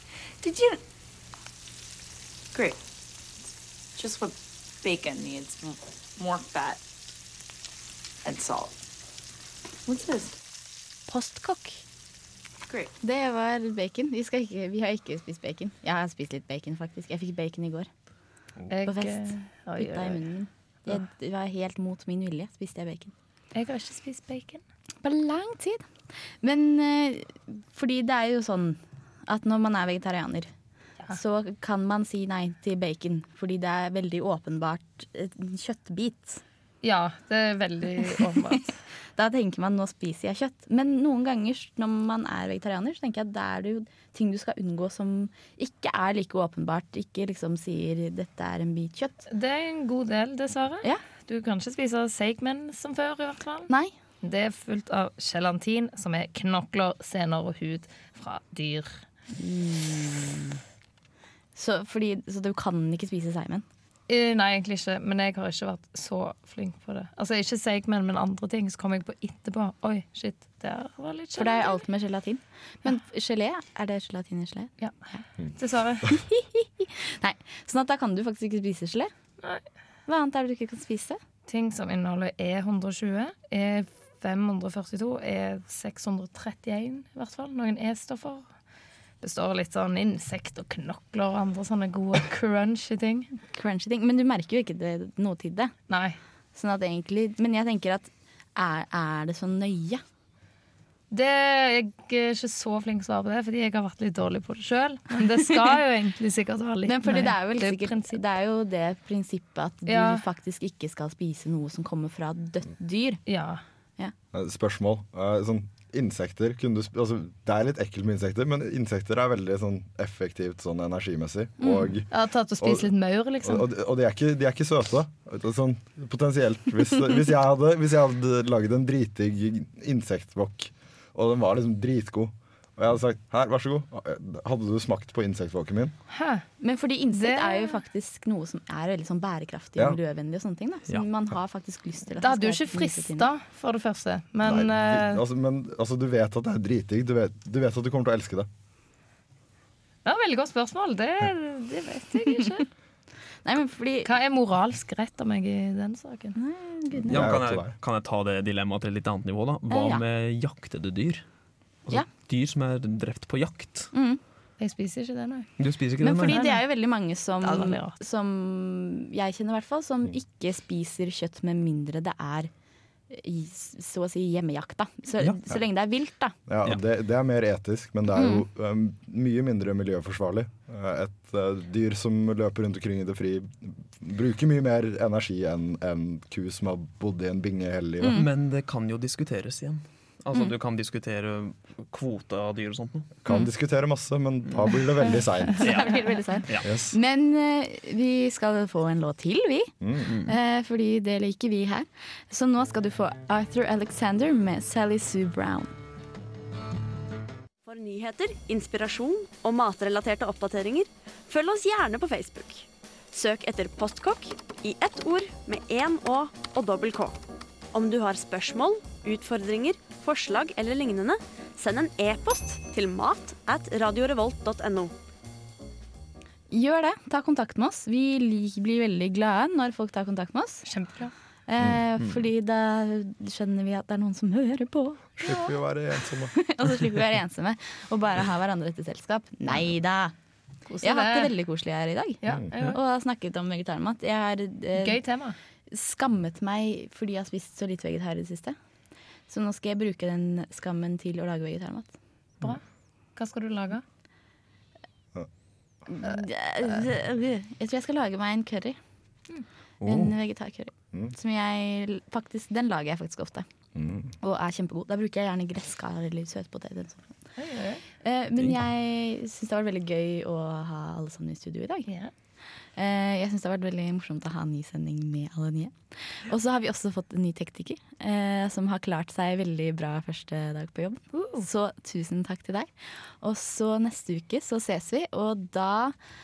Did you? Great. It's just what bacon needs more fat and salt. What's this? Postkokk. Great. Det var bacon. Vi, skal ikke, vi har ikke spist bacon. Jeg har spist litt bacon, faktisk. Jeg fikk bacon i går. Jeg, På fest. Putta i munnen min. Jeg, det var helt mot min vilje spiste jeg bacon. Jeg har ikke spist bacon. På lang tid. Men eh, fordi det er jo sånn at når man er vegetarianer, så kan man si nei til bacon. Fordi det er veldig åpenbart en kjøttbit. Ja, det er veldig åpenbart. Da tenker man nå spiser jeg kjøtt. Men noen ganger når man er vegetarianer, så tenker jeg at da er det jo ting du skal unngå som ikke er like åpenbart. Ikke liksom sier 'dette er en bit kjøtt'. Det er en god del, dessverre. Ja. Du kan ikke spise seigmenn som før, i hvert fall. Nei. Det er fullt av gelatin, som er knokler, sener og hud fra dyr. Så, fordi, så du kan ikke spise seigmenn? Eh, Nei, egentlig ikke, men jeg har ikke vært så flink på det. Altså Ikke seigmenn, men andre ting. Så kom jeg på etterpå. Oi, shit, det var litt For det er alt med gelatin. Men gelé, er det gelatin i gelé? Ja, dessverre. Nei, sånn at da kan du faktisk ikke spise gelé. Nei. Hva annet er det du ikke kan spise? Ting som inneholder E120, E542, er 631, i hvert fall. Noen E-stoffer. Består av litt sånn insekt og knokler og andre sånne gode crunchy ting. Crunchy ting. Men du merker jo ikke det, noe til det. Nei. Sånn at egentlig, men jeg tenker at er, er det så nøye? Det, jeg er ikke så flink til å svare på det, fordi jeg har vært litt dårlig på det sjøl. Men det skal jo egentlig sikkert være litt Men fordi det nøye. er, Det er sikkert, det er jo det prinsippet at du Ja. faktisk ikke skal spise noe som kommer fra dødt dyr. Ja. Ja. Eh, Spørsmål. Eh, Sånn, insekter du altså, Det er litt ekkelt med insekter, men insekter er veldig sånn effektivt sånn energimessig. Mm. Og, har tatt og spist litt maur, liksom. og, og, de, er ikke, de er ikke søte. Sånn, potensielt. Hvis, hvis, jeg hadde, hvis jeg hadde lagd en dritdigg insektbokk, og den var liksom dritgod, og jeg hadde sagt 'her, vær så god', hadde du smakt på insektbåken min? Hæ? Men fordi insekt er jo faktisk noe som er veldig sånn bærekraftig Ja. og miljøvennlig. og sånne ting da. Så Ja. man har faktisk lyst til at Det hadde du ikke frista, for det første. Men Nei, eh, vi, altså, men altså, du vet at det er dritdigg. Du vet, du vet at du kommer til å elske det. Det er et veldig godt spørsmål. Det, det vet jeg ikke. Nei, men fordi Hva er moralsk rett av meg i den saken? Nei, Ja, er kan, jeg, kan jeg ta det dilemmaet til et litt annet nivå? da? Hva Eh, ja. med jaktede dyr? Altså, Ja. Dyr som er drept på jakt. Mm. Jeg spiser ikke det, nei. Du spiser ikke Men det? fordi nei? det er jo veldig mange som, veldig som jeg kjenner i hvert fall, som ikke spiser kjøtt med mindre det er i, så å si hjemmejakta. Så, Ja. så lenge det er vilt, da. Ja, Det, det er mer etisk, men det er jo um, mye mindre miljøforsvarlig. Uh, Et uh, dyr som løper rundt omkring i det fri, bruker mye mer energi enn en ku som har bodd i en binge hele livet. Men det kan jo diskuteres igjen. Altså Mm. Du kan diskutere kvote av dyr og sånt. Kan Kan diskutere masse, men da blir det veldig seint. ja. ja. Yes. Men uh, vi skal få en låt til, vi. Mm. Eh, fordi det liker vi her. Så nå skal du få Arthur Alexander med Sally Sue Brown. For nyheter, inspirasjon og matrelaterte oppdateringer, følg oss gjerne på Facebook. Søk etter Postkokk i ett ord med én Å og dobbel K. Om du har spørsmål, utfordringer, forslag eller lignende, send en e-post til mat at radiorevolt.no. Gjør det. Ta kontakt med oss. Vi blir veldig glade når folk tar kontakt med oss. Kjempebra. Eh, Mm. Fordi da skjønner vi at det er noen som hører på. Slipper vi å være ensomme. og så slipper vi å være ensomme og bare ha hverandre til selskap. Nei da. Koselig Jeg har hatt det veldig koselig her i dag. Ja, ja. og har snakket om vegetarmat. Jeg har eh, Gøy tema. skammet meg fordi jeg har spist så lite vegetar i det siste. Så nå skal jeg bruke den skammen til å lage vegetarmat. Bra. Hva skal du lage? Jeg tror jeg skal lage meg en curry. Oh. En vegetarcurry. Mm. Som jeg faktisk, den lager jeg faktisk ofte. Mm. Og er kjempegod. Da bruker jeg gjerne gresskar eller søtpotet. eller sånt. Oi, oi. Eh, men jeg syns det har vært veldig gøy å ha alle sammen i studio i dag. Eh, jeg syns det har vært veldig morsomt å ha en ny sending med alle nye. Og så har vi også fått en ny tekniker eh, som har klart seg veldig bra første dag på jobb. Så tusen takk til deg. Og så neste uke så ses vi, og da